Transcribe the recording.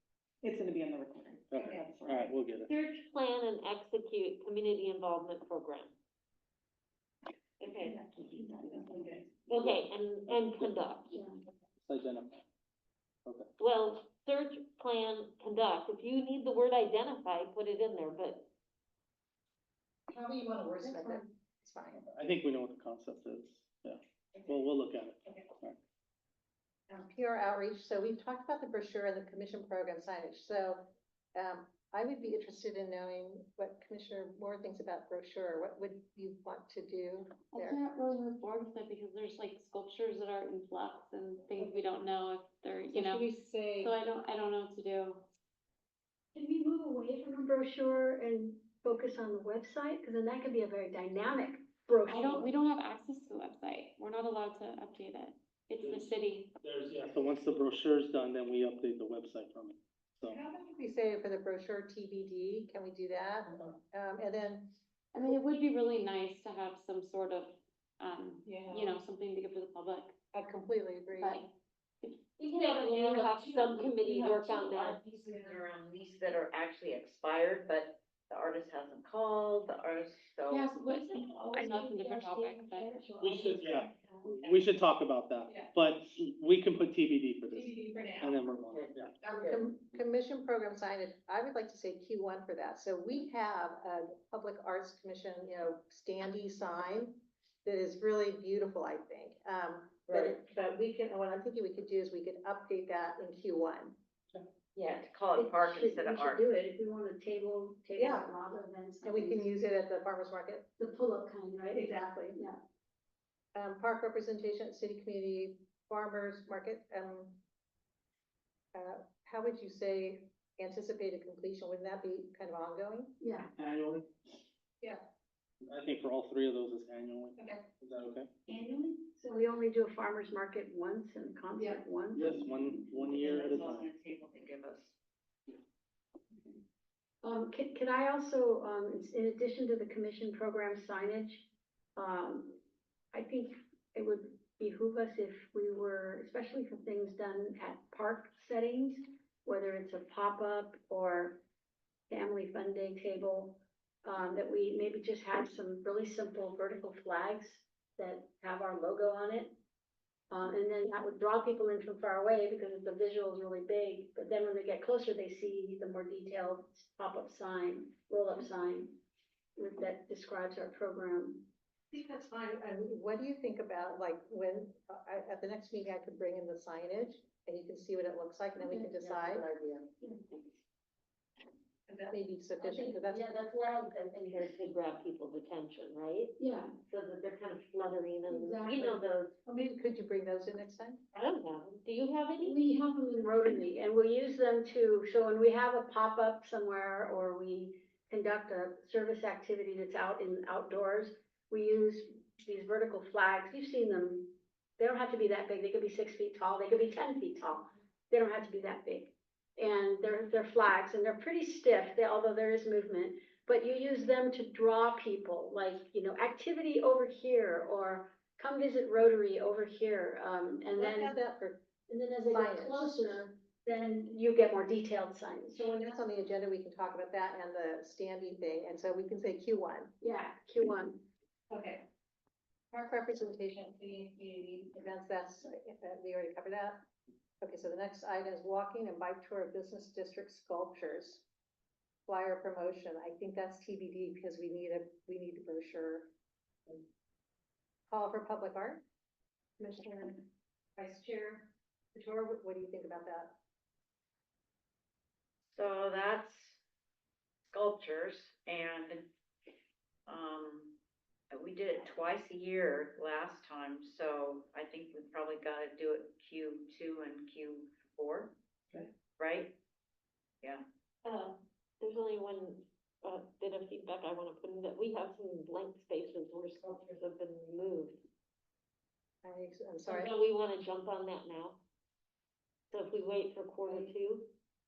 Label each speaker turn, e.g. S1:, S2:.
S1: It's gonna be on the recording.
S2: Okay,
S1: Yeah,
S2: all
S1: sorry.
S2: right, we'll get it.
S3: Search, plan, and execute community involvement program. Okay, okay, and, and conduct.
S2: Let's Identify.
S3: Well, search, plan, conduct. If you need the word identify, put it in there, but
S4: However you wanna word
S1: That's
S4: spend it, it's fine.
S2: I think we know what the concept is. Yeah, well, we'll look at it.
S4: Um, PR outreach, so we've talked about the brochure and the commission program signage, so, um, I would be interested in knowing what Commissioner Moore thinks about brochure, what would you want to do
S5: I
S4: there?
S5: can't really move forward with it because there's like sculptures that are in flux and things we don't know if they're, you know,
S4: we say,
S5: so I don't, I don't know what to do.
S6: Can we move away from a brochure and focus on the website? Because then that could be a very dynamic brochure.
S5: I don't, we don't have access to the website. We're not allowed to update it. It's the city.
S2: There's, yeah. So once the brochure's done, then we update the website from it. So,
S4: how about if we say for the brochure TBD, can we do that? Um, and then,
S5: I mean, it would be really nice to have some sort of, um, you know, something to give to the public,
S4: I completely agree.
S5: but
S3: you can have, you have some committee work on that.
S7: These that are on these that are actually expired, but the artist hasn't called, the artist, so.
S5: Yes, what,
S6: Oh,
S5: I know it's a different topic, but
S2: we should, yeah, we should talk about that, but we can put TBD for this. And then we're on, yeah.
S4: Com- Commission program signage, I would like to say Q one for that. So we have a Public Arts Commission, you know, standee sign that is really beautiful, I think. Um, but, it- but we can, what I'm thinking we could do is we could update that in Q one.
S7: Yeah, to call it park instead of art.
S6: We should do it if we want to table, table
S4: Yeah.
S6: a lot of events.
S4: And we can use it at the farmer's market.
S6: The pull-up kind, right?
S4: Exactly.
S6: Yeah.
S4: Um, park representation, at city community, farmers market, um, uh, how would you say anticipated completion? Wouldn't that be kind of ongoing?
S6: Yeah.
S2: Annually?
S4: Yeah.
S2: I think for all three of those is annually.
S4: Okay.
S2: Is that okay?
S6: Annually? So we only do a farmer's market once and a concert once?
S2: Yes, one, one year at a
S7: That's all
S2: time.
S7: they're able to give us.
S6: Um, can, can I also, um, in- in addition to the commission program signage, um, I think it would behoove us if we were, especially for things done at park settings, whether it's a pop-up or family fun day table, um, that we maybe just have some really simple vertical flags that have our logo on it. Uh, and then that would draw people in from far away because the visual is really big, but then when they get closer, they see the more detailed pop-up sign, roll-up sign with- that describes our program.
S4: I think that's fine. And what do you think about, like, when, uh, I, at the next meeting, I could bring in the signage and you can see what it looks like and then we can decide. That may be sufficient, but that's,
S3: Yeah, that's what I was thinking, here to grab people's attention, right?
S6: Yeah,
S3: So that they're kind of fluttering and,
S6: Exactly.
S3: you know, those,
S4: well, maybe could you bring those in next time?
S3: I don't know, do you have any?
S6: we have them in Rotary and we use them to, so when we have a pop-up somewhere or we conduct a service activity that's out in outdoors, we use these vertical flags. You've seen them. They don't have to be that big. They could be six feet tall. They could be ten feet tall. They don't have to be that big. And they're, they're flags and they're pretty stiff, they- although there is movement. But you use them to draw people, like, you know, activity over here or come visit Rotary over here. Um, and
S4: Let's
S6: then.
S4: have that for,
S6: And then as they
S4: Signage.
S6: get closer, then you get more detailed signs.
S4: so when that's on the agenda, we can talk about that and the standing thing, and so we can say Q one.
S6: Yeah, Q one.
S4: Okay. Park representation, community, community events, that's, uh, we already covered that. Okay, so the next item is walking and bike tour of business district sculptures. Flyer promotion, I think that's TBD because we need a, we need a brochure. Call for public art, Commissioner, Vice Chair, Couture, what, what do you think about that?
S7: So that's sculptures and, um, we did it twice a year last time, so I think we probably gotta do it Q two and Q four.
S2: Okay.
S7: Right?
S3: Uh, there's only one, uh, bit of feedback I wanna put in, that we have some blank spaces where sculptures have been moved.
S4: I, I'm
S3: So
S4: sorry,
S3: Do we wanna jump on that now? So if we wait for quarter two?